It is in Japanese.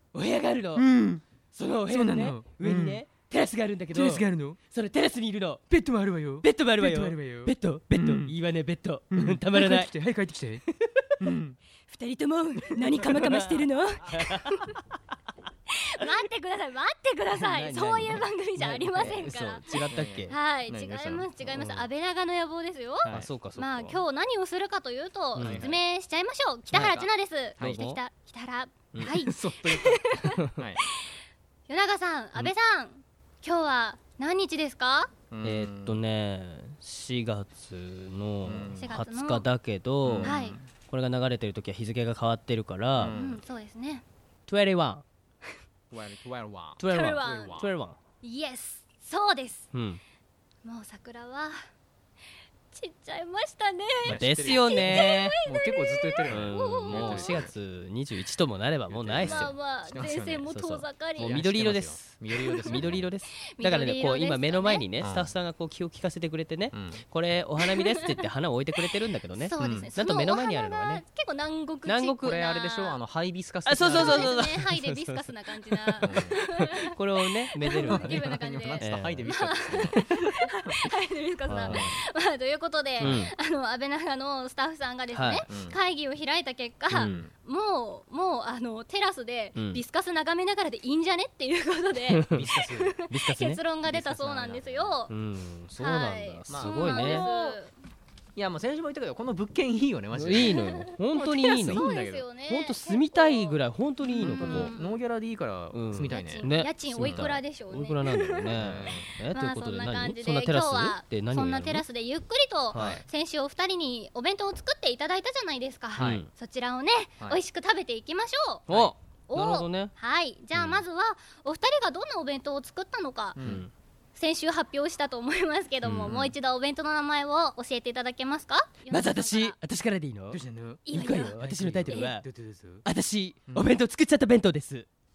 お部屋があるの、うんそのお部屋のねそうなの上にね、テラスがあるんだけどるのそのテラスにいるのベッドもあるわよベッドもあるわよベッドもあるわよベッドベッド、うんいいわねベッド、うんたまらない早く帰ってきて早く帰ってきてうん二人とも何カマカマしてるの待ってください待ってください何そういう番組じゃありませんから嘘違ったっけはい違何いどまうすしたの違いまうすん安倍長の野望ですよあそうかそうかまあ今日何をするかというとうん説明しちゃいましょう北原千奈ですは来いてきた北原はうんいそっと言った。はい。与永さん安倍さん今日は何日ですかえーっとね4月のうん4月の20日だけど、うんはいこれが流れてる時は日付が変わってるから、ううんんそうですね2121 12 21 21 21イエスそうですうん、もう桜は散っちゃいましたねまあですよね、もう結構ずっと言ってうるよん、ね。もう4月21ともなればもうないっすまあよまあしてますよ前ね線も遠ざかりもう緑色です緑色です。緑色です だからねこう今目の前にねうんスタッフさんがこう気を利かせてくれてね、うん。これお花見ですって言って花を置いてくれてるんだけどねそうですね。うんなんと目の前にあるのはねそお花が結構南国南国これあれでしょあののハイビスカス。あそうそうそうそうそうですね。ハイでビスカスな感じな。これをねめでるんだ気 ね分な感じで今なんつったええハイでビス カスって。ハイでビスカスな。まあということで、うんあの安倍長のスタッフさんがですね、はいうん会議を開いた結う果、んもうもうあのテラスでうんビスカス眺めながらでいいんじゃねっていうこ とで、ビスカス。ビスカスね結論が出たそうなんですよう。んそうなんだ、はいすごいねいやもう先週も言ったけどこの物件いいよねマジで。いいのよ本当にいいのも そうテラスいいんだけですどよね。本当住みたいぐらい。らい本当にいいのここ、うんノーギャラでいいからうん住みたい家ね賃。ね家賃おいくらでしょうね。おいくらなんだろうねえといまうあこそとでんな何感じでそんなテラスって何をそやるのんなテラスでゆっくりとはい先週お二人にお弁当を作っていただいたじゃないですか、はいうんそちらをね、はい美味しく食べていきましょうおおなるほどねはいじゃあうんまずはお二人がどんなお弁当を作ったのか、ううんん先週発表したと思いますけども、うんもう一度お弁当の名前を教えていただけますかまず米私田私からでいいのどうしたの？いいわよくわよ私のタイトルはどうぞどうぞどうぞ私うんお弁当作っちゃった弁当です